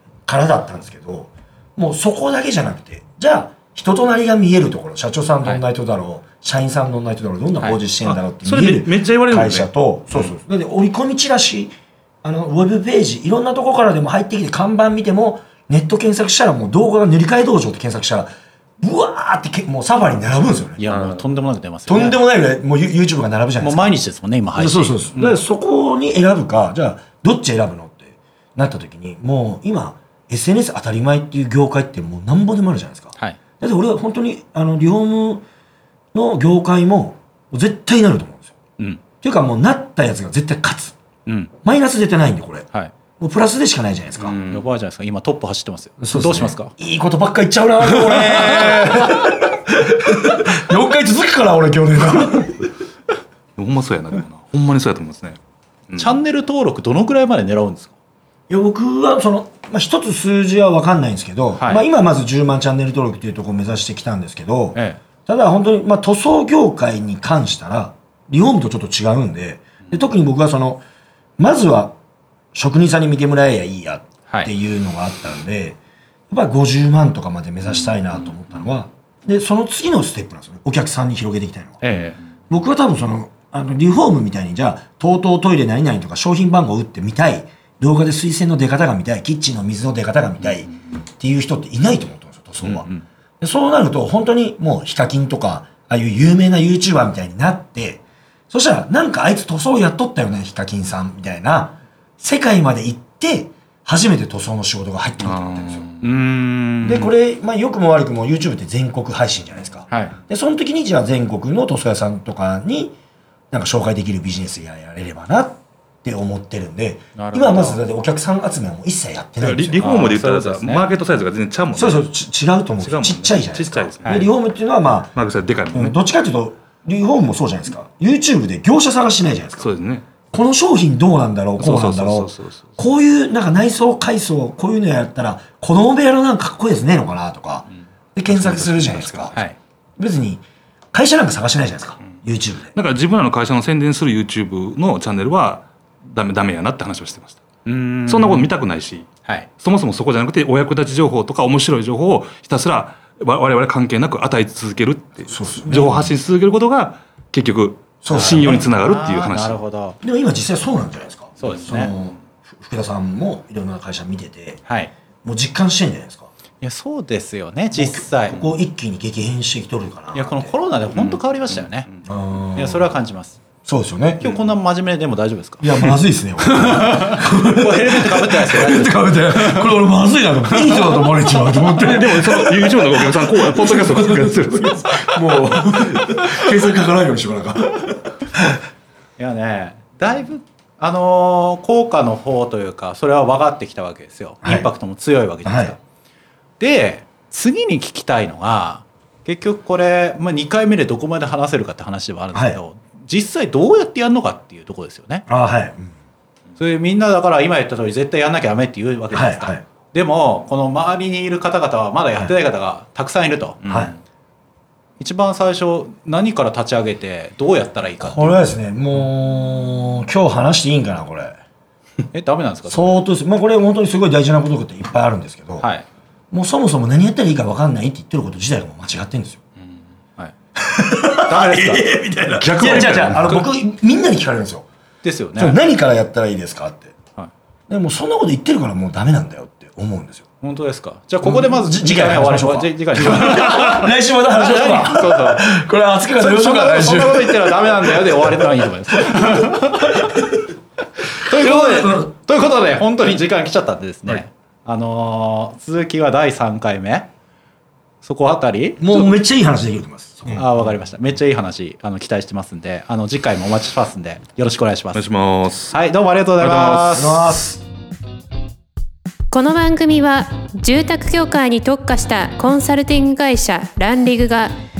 からだったんですけどもうそこだけじゃなくてじゃあ人となりが見えるところ社長さんどんな人だろう、社員さんどんな人だろうどんな工事してんだろうってはいあ見える、それめめっちゃ言われるもんね会社とそうそうそうで折り込みチラシあのウェブページいろんなとこからでも入ってきて看板見てもネット検索したらもう動画が塗り替え道場って検索したらブワーってけもうサファリに並ぶんですよいねやもうとんでもなく出ますよ、とね、んでもないぐらいもう You- YouTube が並ぶじゃなもういですか毎日ですもんね今配信そうそうそう。で、そこに選ぶか、じゃあ、どっち選ぶのってなった時に、もう今、SNS 当たり前っていう業界ってもうなんぼでもあるじゃないですか。はいだって俺は本当に、あの、リフォームの業界も、絶対なると思うんですよ。うんっていうかもうなったやつが絶対勝つ。うんマイナス絶対ないんで、これ。はいもうプラスでしかないじゃないですか。うんやばいじゃないですか今トップ走ってますよそどでねうしますかいいことばっか言っちゃうな、俺。4回続くから、俺、去年が。ほんまそうやなでもなほんまにそうやと思いますねチャンネル登録どのくらいまで狙うんですか いや僕はその、まあ、一つ数字は分かんないんですけど、はいまあ、今まず10万チャンネル登録というところを目指してきたんですけど、えただ本当に、まあ、塗装業界に関したらリフォームとちょっと違うんでで特に僕はそのまずは職人さんに見てもらえやいいやっていうのがあったんで、やっぱり50万とかまで目指したいなと思ったのは、でその次のステップなんですよねお客さんに広げていきたいのは。ええ僕は多分その、あの、リフォームみたいに、じゃあ、TOTO トイレ何々とか商品番号打ってみたい、動画で水洗の出方が見たい、キッチンの水の出方が見たいっていう人っていないと思ってますよ、塗装は。でそうなると、本当にもうヒカキンとか、ああいう有名な YouTuber みたいになって、そしたら、なんかあいつ塗装やっとったよね、ヒカキンさんみたいな、世界まで行って、初めて塗装の仕事が入ってくると思ってるんですよ。うーんで、これ、まあ、良くも悪くも YouTube って全国配信じゃないですか。はいで、その時にじゃあ全国の塗装屋さんとかに、なんか紹介できるビジネスややれればなって思ってるんで、なるほど今まずだってお客さん集めはもう一切やってなだからいんでリすリよ。フォームで言ったらあーそうさ、ですねマーケットサイズが全然ちゃうもんねそうそう、ち違うと思うんです違うもんよ。ねちっちゃいじゃないですか。ちっちゃいですねリフォームっていうのはまあ、マーケットサイズでかいもんうんね、どっちかっていうと、リフォームもそうじゃないですか。YouTube で業者探しないじゃないですか。そうですねこの商品どうなんだろう、こうなんだそろうそうそうそうそうそうう。こういうなんか内装改装、こういうのやったら、子供部屋のなんかかっこいいですねのかなとか、で検索するじゃないですか。はい別に、会社なんか探してないじゃないですか。YouTube で。だから自分らの会社の宣伝する YouTube のチャンネルはダメダメやなって話をしてました、うーんそんなこと見たくないしはいそもそもそこじゃなくてお役立ち情報とか面白い情報をひたすらわ我々関係なく与え続けるっていうそうですね情報発信し続けることが結局そうですね信用につながるっていう話あーなるほどでも今実際そうなんじゃないですか。そうですねのふ福田さんもいろんな会社見てて、はいもう実感してんじゃないですか。いやそうですよね実際ここ一気に激変してきとるかなっいて。やこのコロナで本当変わりましたよね、うんいやそれは感じますそうですよね。今日こんな真面目でも大丈夫ですか、いや、まずいです ね。これヘルメットかぶってないですけど大丈夫ですか食べて、これ俺まずいなと思って、いい人だと思われちまうと思 って。でもその YouTube のお客さんこうポッドキャストを作るするんです けどもう、計算かからないようにしてもらうか。いやねだいぶあのー効果の方というかそれは分かってきたわけですよ、はいインパクトも強いわけじゃないですか、はいで次に聞きたいのが結局これ、まあ、2回目でどこまで話せるかって話ではあるんですけど、実際どうやってやるのかっていうところですよねあはい。それみんなだから今言った通り絶対やんなきゃダメって言うわけじゃないですか、はいはいでもこの周りにいる方々はまだやってない方がたくさんいると、はい。一番最初何から立ち上げてどうやったらいいかってこれはですね、もう、今日話していいんかな、これ。えダメなんですか相当です。まあこれ本当にすごい大事なことっていっぱいあるんですけど、はいもうそもそも何やったらいいか分かんないって言ってること自体がもう間違ってるんですよ。はいダメですかえーみたいな。い逆張りやみじたゃいなじゃあの僕みんなに聞かれるんですよ。ですよそうね。何からやったらいいですかって。はいでもうそんなこと言ってるからもうダメなんだよって思うんですよ。本当ですか。じゃあここでまずじ次回終わり話しましょうかじゃあ次回にしましょう。来週また話しましょう何そうそう。か。これ熱くなそりましょうか来そ週んな。こと言ったらダメなんだよで終われたらいいと思 います。ということで、うんということで本当に時間来ちゃったんでですね。はいあのー続きは第三回目。そこあたり。もうめっちゃいい話できると思います。そこああわかりました。めっちゃいい話あの期待してますんで、あの次回もお待ちしてますんでよろしくお願いしまお願いす。します。はいどうもありがとうございあまりす。この番組は住宅業界に特化したコンサルティング会社ランリグが